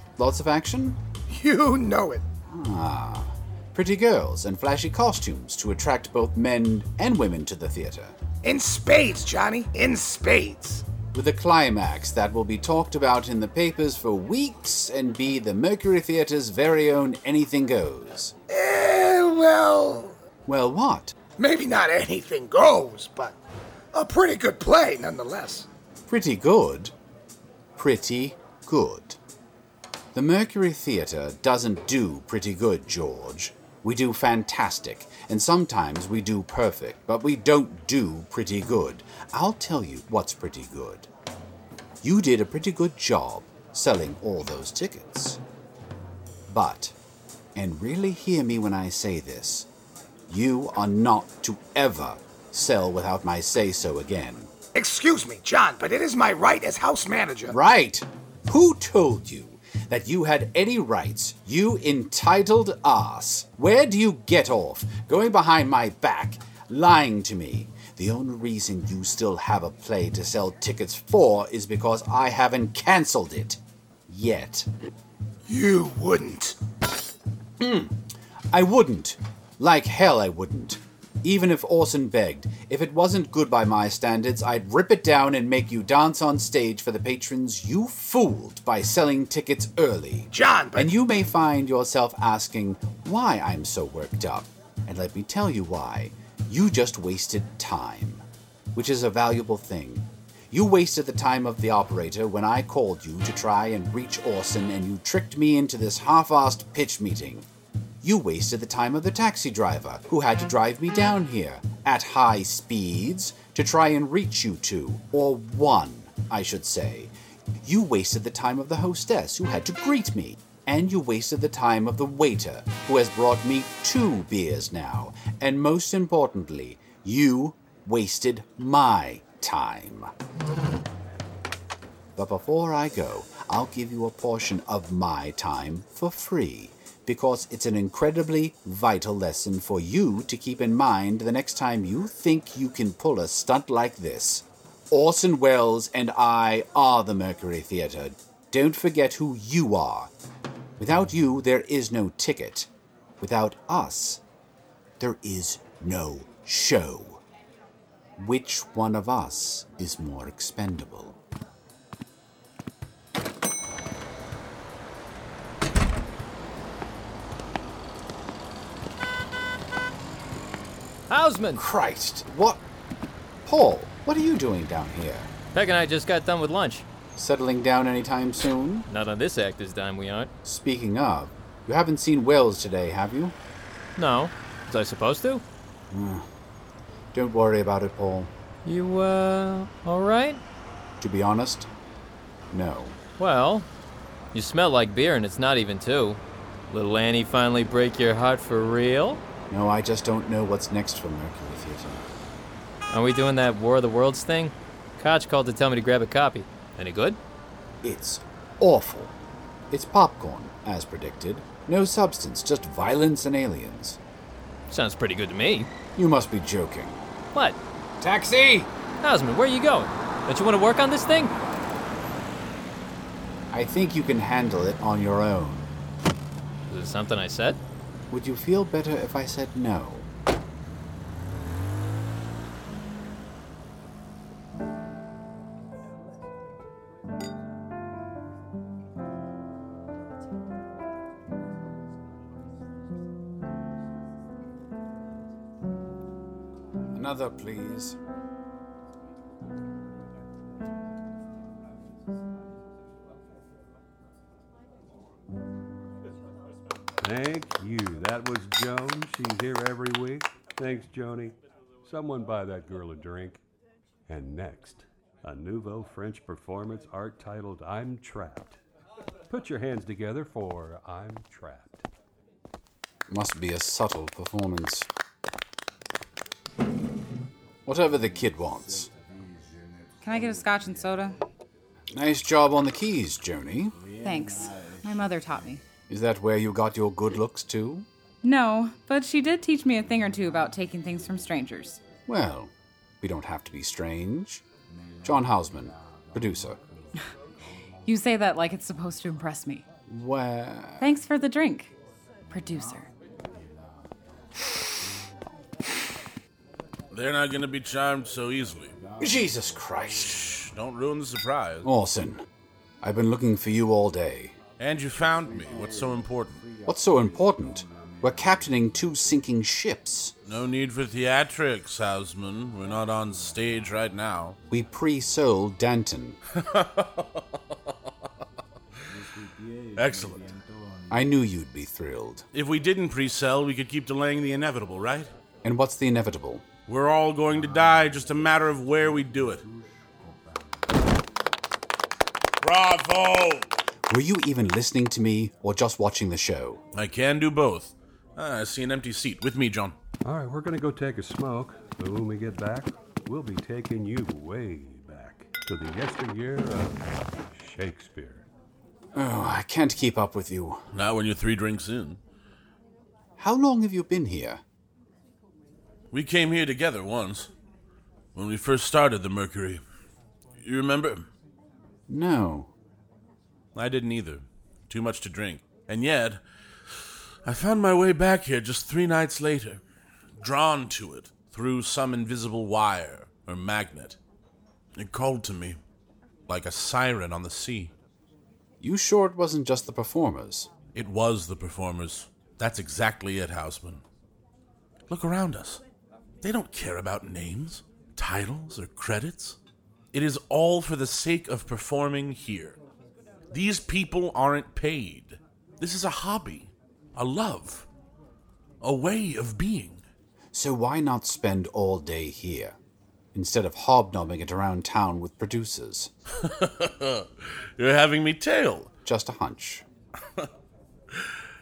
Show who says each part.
Speaker 1: Lots of action?
Speaker 2: You know it.
Speaker 1: Pretty girls and flashy costumes to attract both men and women to the theater.
Speaker 2: In spades, Johnny. In spades.
Speaker 1: with a climax that will be talked about in the papers for weeks and be the Mercury Theatre's very own Anything Goes.
Speaker 2: Eh, well,
Speaker 1: Well, what?
Speaker 2: maybe not anything goes, but a pretty good play nonetheless.
Speaker 1: Pretty good. Pretty good. The Mercury Theatre doesn't do pretty good, George. We do fantastic, and sometimes we do perfect, but we don't do pretty good. I'll tell you what's pretty good. You did a pretty good job selling all those tickets. But, and really hear me when I say this, you are not to ever sell without my say so again.
Speaker 2: Excuse me, John, but it is my right as house manager.
Speaker 1: Right. Who told you that you had any rights? You entitled ass. Where do you get off? Going behind my back, lying to me. The only reason you still have a play to sell tickets for is because I haven't cancelled it. Yet.
Speaker 2: You wouldn't.
Speaker 1: I wouldn't. Like hell, I wouldn't. Even if Orson begged. If it wasn't good by my standards, I'd rip it down and make you dance on stage for the patrons you fooled by selling tickets early.
Speaker 2: John, but.
Speaker 1: And you may find yourself asking why I'm so worked up. And let me tell you why. You just wasted time, which is a valuable thing. You wasted the time of the operator when I called you to try and reach Orson, and you tricked me into this half assed pitch meeting. You wasted the time of the taxi driver who had to drive me down here at high speeds to try and reach you two, or one, I should say. You wasted the time of the hostess who had to greet me, and you wasted the time of the waiter who has brought me two beers now, and most importantly, you wasted my time. But before I go, I'll give you a portion of my time for free because it's an incredibly vital lesson for you to keep in mind the next time you think you can pull a stunt like this. Orson Welles and I are the Mercury Theatre. Don't forget who you are. Without you, there is no ticket. Without us, there is no show. Which one of us is more expendable?
Speaker 3: Hausman!
Speaker 1: Christ, what? Paul, what are you doing down here?
Speaker 3: Peck and I just got done with lunch.
Speaker 1: Settling down anytime soon?
Speaker 3: Not on this actor's dime, we aren't.
Speaker 1: Speaking of, you haven't seen Wells today, have you?
Speaker 3: No. Was I supposed to?
Speaker 1: Hmm. Don't worry about it, Paul.
Speaker 3: You, uh, alright?
Speaker 1: To be honest, no.
Speaker 3: Well, you smell like beer and it's not even two. Little Annie finally break your heart for real?
Speaker 1: No, I just don't know what's next for Mercury Theatre.
Speaker 3: Are we doing that War of the Worlds thing? Koch called to tell me to grab a copy. Any good?
Speaker 1: It's awful. It's popcorn, as predicted. No substance, just violence and aliens.
Speaker 3: Sounds pretty good to me.
Speaker 1: You must be joking.
Speaker 3: What?
Speaker 1: Taxi!
Speaker 3: Hausman, where are you going? Don't you want to work on this thing?
Speaker 1: I think you can handle it on your own.
Speaker 3: Is it something I said?
Speaker 1: Would you feel better if I said no? Another, please.
Speaker 4: Thank you. That was Joan. She's here every week. Thanks, Joni. Someone buy that girl a drink. And next, a nouveau French performance art titled I'm Trapped. Put your hands together for I'm Trapped.
Speaker 1: Must be a subtle performance. Whatever the kid wants.
Speaker 5: Can I get a scotch and soda?
Speaker 1: Nice job on the keys, Joni.
Speaker 5: Thanks. My mother taught me.
Speaker 1: Is that where you got your good looks too?
Speaker 5: No, but she did teach me a thing or two about taking things from strangers.
Speaker 1: Well, we don't have to be strange. John Hausman, producer.
Speaker 5: You say that like it's supposed to impress me.
Speaker 1: Where?
Speaker 5: Thanks for the drink, producer.
Speaker 6: They're not gonna be charmed so easily.
Speaker 1: Jesus Christ.
Speaker 6: much. Don't ruin the surprise.
Speaker 1: Orson, I've been looking for you all day.
Speaker 6: And you found me. What's so important?
Speaker 1: What's so important? We're captaining two sinking ships.
Speaker 6: No need for theatrics, Hausman. We're not on stage right now.
Speaker 1: We pre sold Danton.
Speaker 6: Excellent.
Speaker 1: I knew you'd be thrilled.
Speaker 6: If we didn't pre sell, we could keep delaying the inevitable, right?
Speaker 1: And what's the inevitable?
Speaker 6: We're all going to die, just a matter of where we do it. Bravo!
Speaker 1: Were you even listening to me or just watching the show?
Speaker 6: I can do both. Ah, I see an empty seat. With me, John.
Speaker 4: All right, we're going to go take a smoke, but when we get back, we'll be taking you way back to the yesteryear of Shakespeare.
Speaker 1: Oh, I can't keep up with you.
Speaker 6: Not when you're three drinks in.
Speaker 1: How long have you been here?
Speaker 6: We came here together once, when we first started the Mercury. You remember?
Speaker 1: No.
Speaker 6: I didn't either. Too much to drink. And yet, I found my way back here just three nights later, drawn to it through some invisible wire or magnet. It called to me, like a siren on the sea.
Speaker 1: You sure it wasn't just the performers?
Speaker 6: It was the performers. That's exactly it, Hausman. Look around us. They don't care about names, titles, or credits. It is all for the sake of performing here. These people aren't paid. This is a hobby, a love, a way of being.
Speaker 1: So why not spend all day here, instead of hobnobbing it around town with producers?
Speaker 6: You're having me tail.
Speaker 1: Just a hunch.